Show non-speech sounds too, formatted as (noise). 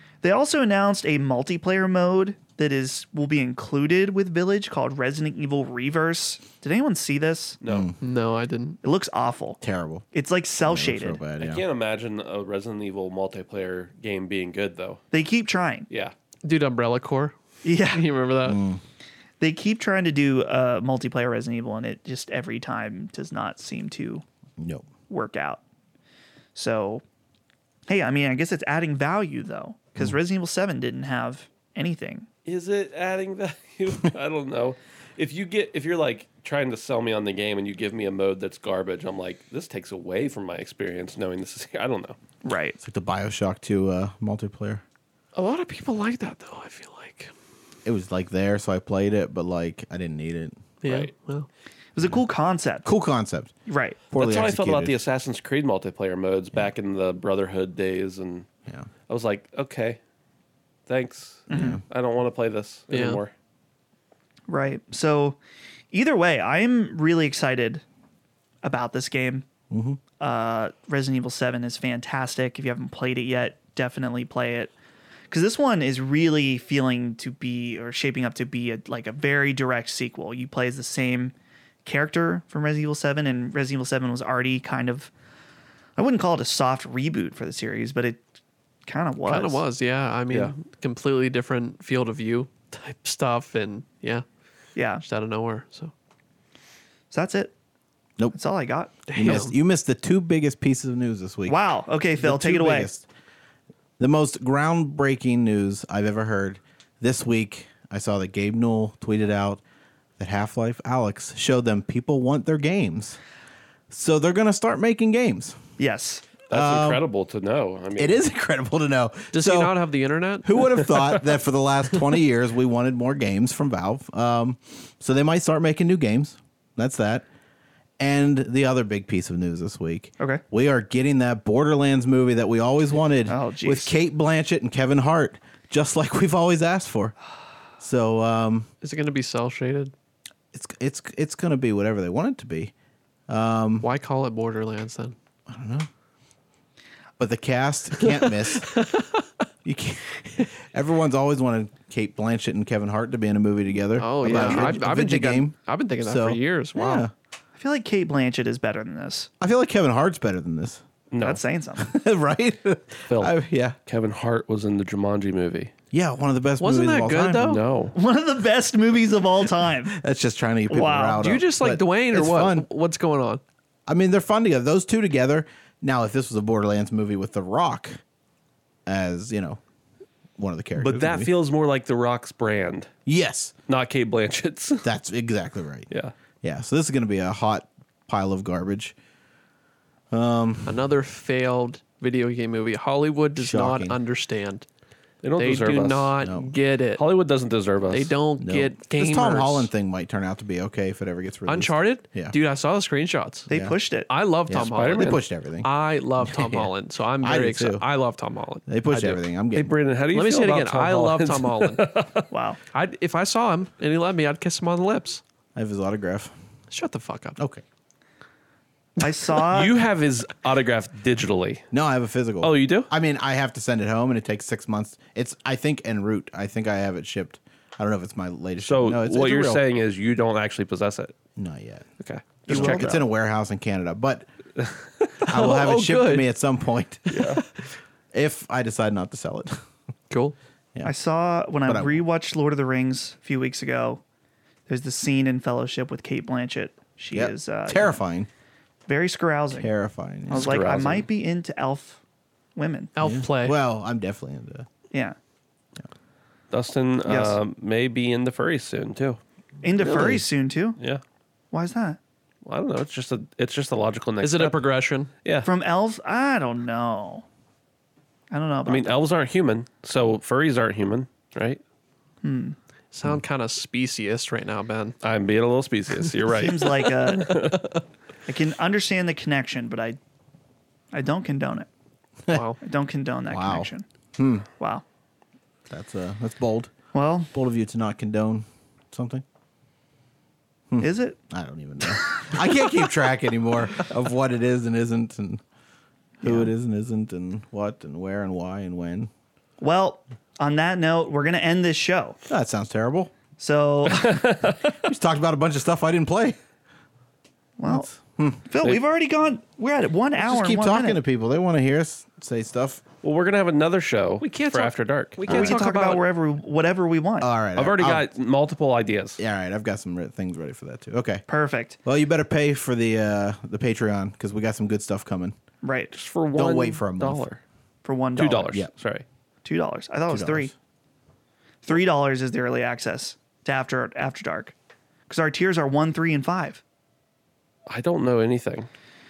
They also announced a multiplayer mode that is will be included with Village called Resident Evil Reverse. Did anyone see this? No, No, I didn't. It looks awful. Terrible. It's like cell It's real shaded. bad. I Yeah. can't imagine a Resident Evil multiplayer game being good though. They keep trying. Yeah, Dude, Umbrella Corps. (laughs) Yeah. You remember that? They keep trying to do uh, multiplayer Resident Evil and it just every time does not seem to Nope. work out. So hey, I mean, I guess it's adding value though cuz Resident Evil 7 didn't have anything. is it adding value? (laughs) I don't know. If you get if you're like trying to sell me on the game and you give me a mode that's garbage, I'm like this takes away from my experience knowing this is. (laughs) I don't know. Right. It's like the Bioshock 2 uh, multiplayer. A lot of people like that though, I feel like. It was like there, so I played it, but like I didn't need it. Yeah. Right. Well, It was a cool concept. Cool concept. Right. Poorly That's how I felt about the executed. Assassin's Creed multiplayer modes back in the Brotherhood days, and Yeah. I was like, okay, thanks. I don't want to play this Yeah. anymore. Right. So, either way, I'm really excited about this game. Mm-hmm. Uh, Resident Evil 7 is fantastic. If you haven't played it yet, definitely play it. Because this one is really feeling to be or shaping up to be a, like a very direct sequel. You play as the same character from Resident Evil 7, and Resident Evil 7 was already kind of, I wouldn't call it a soft reboot for the series, but it kind of was. kind of was. Yeah. I mean, Yeah. completely different field of view (laughs) type stuff and yeah, Yeah. just out of nowhere. So, So, that's it. Nope. That's all I got. You missed, you missed the two biggest pieces of news this week. Wow. Okay, Phil, The take two it away. biggest. The most groundbreaking news I've ever heard this week. I saw that Gabe Newell tweeted out that Half Life Alex showed them people want their games, so they're going to start making games. Yes. That's incredible to know. I mean, It is (laughs) incredible to know. does So- he not have the internet? Who would have thought that for the last 20 years we wanted more games from Valve? Um, so they might start making new games. That's that. And the other big piece of news this week. Okay. We are getting that Borderlands movie that we always wanted Oh, jeez. with Kate Blanchett and Kevin Hart, just like we've always asked for. So um, Is it going to be cell shaded? it's it's it's going to be whatever they want it to be. Why call it Borderlands then? but the cast can't miss. you can't. Everyone's always wanted Kate Blanchett and Kevin Hart to be in a movie together. Oh yeah, about a I've, vid- I've been video thinking. game. I've been thinking that So, for years. Wow. yeah. I feel like Kate Blanchett is better than this. I feel like Kevin Hart's better than this, (laughs) No, That's saying something. (laughs) right? Phil. I- yeah, Kevin Hart was in the Jumanji movie. yeah. One of the best. Wasn't movies of that all good, time. though? Oh. No, One of the best movies of all time. That's just trying to get people Wow. riled Do you up, just like but Dwayne or it's what? fun. What's going on? I mean, they're fun together. Those two together. Now, if this was a Borderlands movie with The Rock as you know one of the characters, but that maybe. feels more like The Rock's brand, yes, not Kate Blanchett's. (laughs) that's exactly right. yeah, yeah. So this is going to be a hot pile of garbage. Another failed video game movie. Hollywood does Shocking. not understand. they don't They deserve do us. not No. get it. Hollywood doesn't deserve us. They don't No. get gamers. This Tom Holland thing might turn out to be okay if it ever gets released. Uncharted. Yeah. Dude, I saw the screenshots. They Yeah. pushed it. I love Yeah, Tom They Spider-Man. Holland. pushed everything. I love (laughs) Tom Holland, so I'm I very do, excited. too. I love Tom Holland. They I pushed do. everything. I'm Hey getting. Brandon, how do you Let me feel say it about again. Tom I love Holland? Tom (laughs) Holland. (laughs) wow. I'd, if I saw him and he let me, I'd kiss him on the lips. I have his autograph. Shut the fuck up. Okay. I saw (laughs) you have his autograph digitally. No, I have a physical. Oh, you do? I mean, I have to send it home, and it takes six months. It's, I think, en route. I think I have it shipped. I don't know if it's my latest. So shipment. no, it's, what it's a you're real- saying is you don't actually possess it. Not yet. Okay, Just just check. check It's it in out. a warehouse in Canada, but I will have Oh, it shipped to good. me at some point. Yeah. (laughs) if I decide not to sell it. Cool. Yeah. I saw when I But I- rewatched Lord of the Rings a few weeks ago. There's the scene in Fellowship with Kate Blanchett. She Yep. is uh, Oh, terrifying. very scrousing. Terrifying. I was like, I Scrousing. might be into elf women. Oh. Elf play. well, I'm definitely into. Yeah, Dustin Yes. um, may be in the furry soon too. into Really? furries soon too. Yeah, Why is that? well, I don't know. It's just a it's just a logical next. Is it a step. progression? yeah? From elves? I don't know. I don't know. About I mean, that. elves aren't human, so furries aren't human, right? Sound Hmm. kind of speciest right (laughs) now, Ben. I'm being a little specious. You're right. seems like a. (laughs) I can understand the connection, but I, I don't condone it. Wow. I don't condone that Wow. Hmm. connection. Wow. That's uh, that's bold. Well, Bold of you to not condone something. Hmm. is it? I don't even know. I can't keep track anymore of what it is and isn't, and who it is and isn't, and what and where and why and when. Well, on that note, we're gonna end this show. That sounds terrible. (laughs) So, We just talked about a bunch of stuff I didn't play. well, Phil, we've already gone. We're at one hour. Hmm. just and keep one talking to minute. people. They want to hear us say stuff. well, we're gonna have another show. We can't for talk- after dark. we We can't can talk talk about about- wherever, whatever we want. All right. I've already I'll- got multiple ideas. Yeah, all right. I've got some re- things ready for that too. Okay. Perfect. Well, you better pay for the uh, the Patreon because we got some good stuff coming. Right. Just for one. Don't wait for a month. dollar. For one Two dollars. Yeah. Sorry. Two dollars. I thought it was $2. three. Three dollars is the early access to after after dark, because our tiers are one, three, and five. I don't know anything.